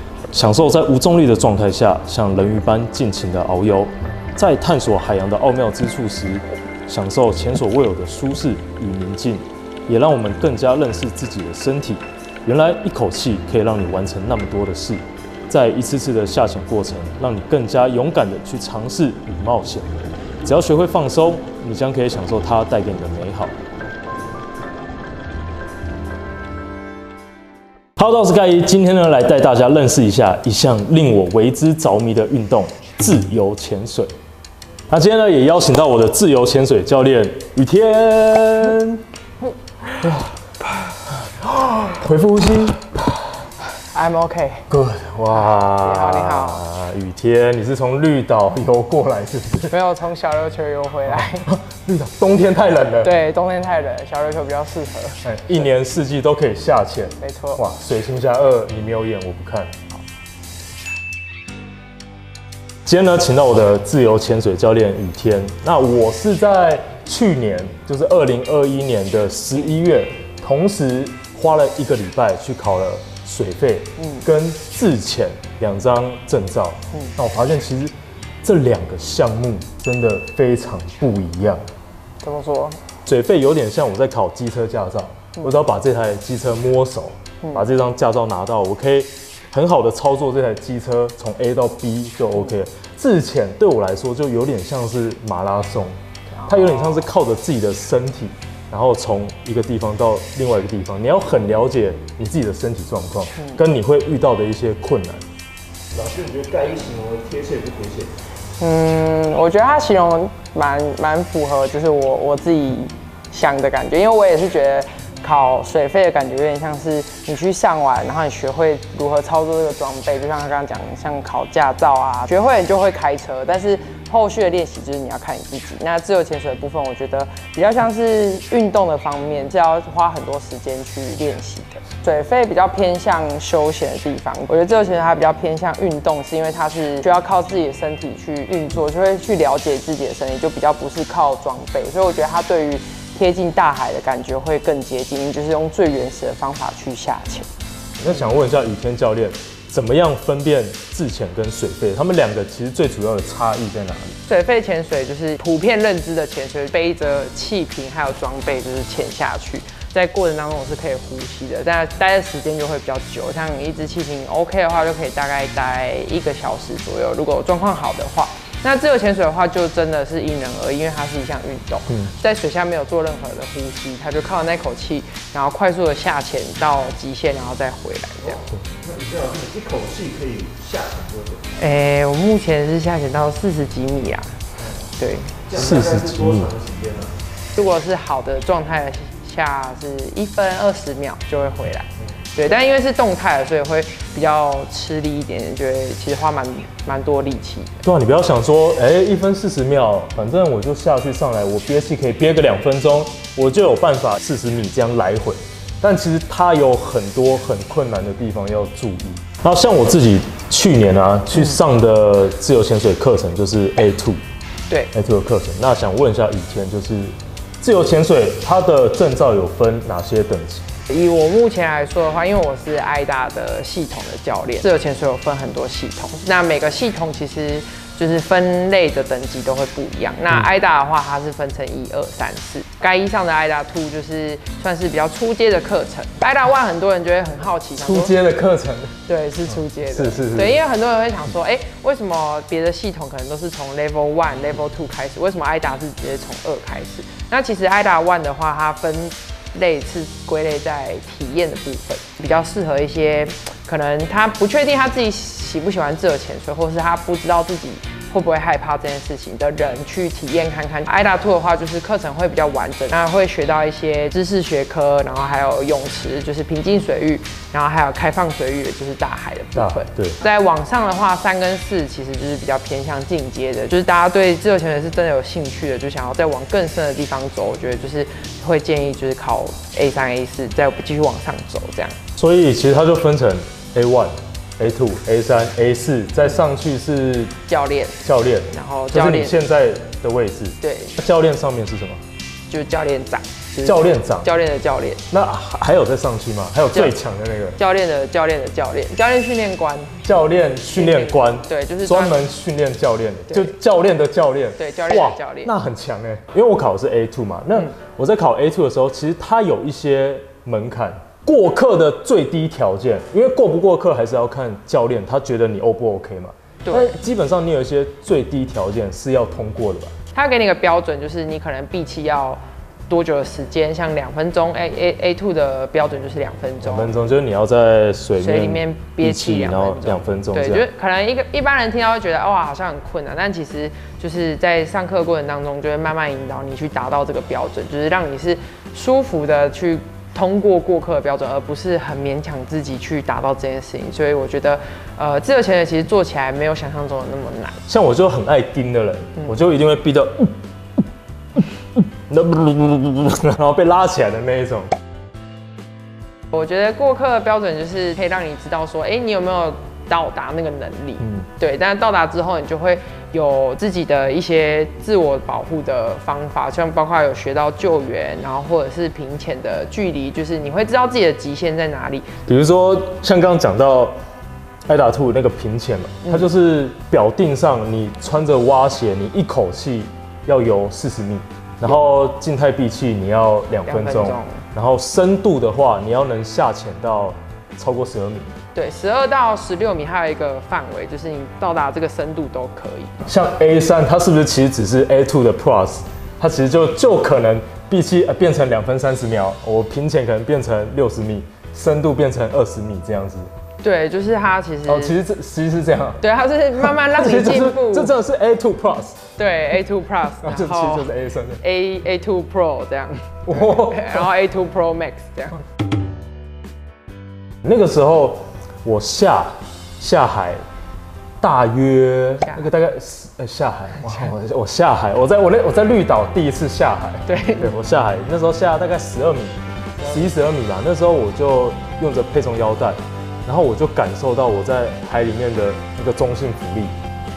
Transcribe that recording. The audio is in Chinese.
享受在无重力的状态下像人鱼般尽情的遨游，在探索海洋的奥妙之处时，享受前所未有的舒适与宁静，也让我们更加认识自己的身体。原来一口气可以让你完成那么多的事，在一次次的下潜过程，让你更加勇敢的去尝试与冒险。只要学会放松，你将可以享受它带给你的美好。Hello，我是盖伊，今天呢来带大家认识一下一项令我为之着迷的运动——自由潜水。那今天呢也邀请到我的自由潜水教练雨天。回复呼吸，I'm OK。，Good，哇！你好你好，雨天，你是从绿岛游过来是不是？没有从小琉球游回来，绿岛冬天太冷了，，对，冬天太冷，小琉球比较适合。哎，一年四季都可以下潜。没错，哇，水星侠二你没有演，我不看。今天呢，请到我的自由潜水教练雨天。那我是在去年，就是二零二一年的十一月，同时花了一个礼拜去考了水费，嗯跟自潜两张证照。嗯那我发现其实这两个项目真的非常不一样。怎么说？水费有点像我在考机车驾照，我只要把这台机车摸熟，把这张驾照拿到，我可以很好的操作这台机车从 A 到 B 就 OK 了。自潜对我来说就有点像是马拉松，它有点像是靠着自己的身体，然后从一个地方到另外一个地方，你要很了解你自己的身体状况，跟你会遇到的一些困难。老师，你觉得盖伊形容的贴切不贴切？嗯，我觉得他形容蛮蛮符合，就是我我自己想的感觉，因为我也是觉得考水费的感觉有点像是你去上完，然后你学会如何操作这个装备，就像他刚刚讲，像考驾照啊，学会你就会开车，但是后续的练习就是你要看你自己。那自由潜水的部分，我觉得比较像是运动的方面，是要花很多时间去练习的。水肺比较偏向休闲的地方，我觉得自由潜水它比较偏向运动，是因为它是需要靠自己的身体去运作，就会去了解自己的身体，就比较不是靠装备，所以我觉得它对于贴近大海的感觉会更接近，就是用最原始的方法去下潜。那想问一下雨天教练，怎么样分辨自潜跟水肺？他们两个其实最主要的差异在哪里？水肺潜水就是普遍认知的潜水，背着气瓶还有装备就是潜下去，在过程当中我是可以呼吸的，但待的时间就会比较久。像你一支气瓶 OK 的话，就可以大概待一个小时左右，如果状况好的话。那自由潜水的话，就真的是因人而异，因为它是一项运动，在水下没有做任何的呼吸，它就靠那口气，然后快速的下潜到极限，然后再回来这样。那李正老师，你一口气可以下潜多久？诶、我目前是下潜到四十几米啊，对，这样大概40是几米多长的时间呢？如果是好的状态下，是一分二十秒就会回来。对，但因为是动态的，所以会比较吃力一点点，觉得其实花蛮蛮多力气。对啊，你不要想说，哎、一分四十秒，反正我就下去上来，我憋气可以憋个两分钟，我就有办法四十米这样来回。但其实它有很多很困难的地方要注意。然后像我自己去年啊去上的自由潜水课程就是 A two 对，A two 的课程，那想问一下以前，就是自由潜水它的证照有分哪些等级？以我目前来说的话，因为我是爱达的系统的教练，自由潜水有分很多系统，那每个系统其实就是分类的等级都会不一样。那爱达的话，它是分成一二三四，该一上的爱达 Two 就是算是比较初阶的课程，爱达 One 很多人就会很好奇，想说初阶的课程，对，是初阶的，是是是。对，因为很多人会想说，哎、为什么别的系统可能都是从 Level One、Level Two 开始，为什么 IDA 是直接从二开始？那其实 IDA One 的话，它分类是归类在体验的部分，比较适合一些可能他不确定他自己喜不喜欢自由潜水，或是他不知道自己会不会害怕这件事情的人去体验看看。IDA Two 的话，就是课程会比较完整，那会学到一些知识学科，然后还有泳池，就是平静水域，然后还有开放水域，就是大海的部分。对，在网上的话，三跟四其实就是比较偏向进阶的，就是大家对自由潜水是真的有兴趣的，就想要再往更深的地方走。我觉得就是会建议就是考 A 三、A 四，再继续往上走这样。所以其实它就分成 A one、A two、A 三、A 四，再上去是教练，教练，然后就是你练。现在的位置。对，那教练上面是什么？就是教练长，就是教练长，教练的教练，那还还有再上去吗？还有最强的那个。教练的教练的教练，教练训练官，教练训练官，对，就是专门。训练教练，就对教练的教练，对教练的哇教练。那很强哎。因为我考的是 A two 嘛，那嗯。我在考 A two 的时候，其实它有一些门槛。过客的最低条件，因为过不过客还是要看教练他觉得你 O 不 OK 嘛。对但基本上你有一些最低条件是要通过的吧？他给你个标准，就是你可能闭气要多久的时间，像两分钟，A A A two 的标准就是两分钟两。分钟就是你要在水里面憋气两然后两分钟对，就是。可能一个一般人听到会觉得哇好像很困难，但其实就是在上课过程当中，就会慢慢引导你去达到这个标准，就是让你是舒服的去通过过客的标准，而不是很勉强自己去达到这件事情。所以我觉得，呃，自由潜水其实做起来没有想象中的那么难。像我就很爱盯的人，嗯我就一定会逼到，那然后被拉起来的那一种。我觉得过客的标准就是可以让你知道说，哎、你有没有到达那个能力？嗯对。但是到达之后，你就会有自己的一些自我保护的方法，像包括有学到救援，然后或者是平潜的距离，就是你会知道自己的极限在哪里。比如说像刚刚讲到艾达兔那个平潜嘛，嗯它就是表定上你穿着蛙鞋，你一口气要游四十米，然后静态闭气你要两分钟，然后深度的话你要能下潜到超过十二米。对，十二到十六米还有一个范围，就是你到达这个深度都可以。像 A 三，它是不是其实只是 A two 的 Plus？它其实就就可能 B 七呃变成两分三十秒，我平潜可能变成六十米，深度变成二十米这样子。对，就是它其实，哦，其实这其实是这样，对，它是慢慢让 其你实就是进步。这真的是 A two Plus，对 A two Plus，然后这其实就是 A 三的。A A two Pro 这样。然后 A two Pro Max 这样。那个时候我下下海，大约那个大概是呃下海，哇，我我下海，我在我那我在绿岛第一次下海，对。对我下海。那时候下大概十二米，十一十二米吧，那时候我就用着配重腰带，然后我就感受到我在海里面的那个中性浮力，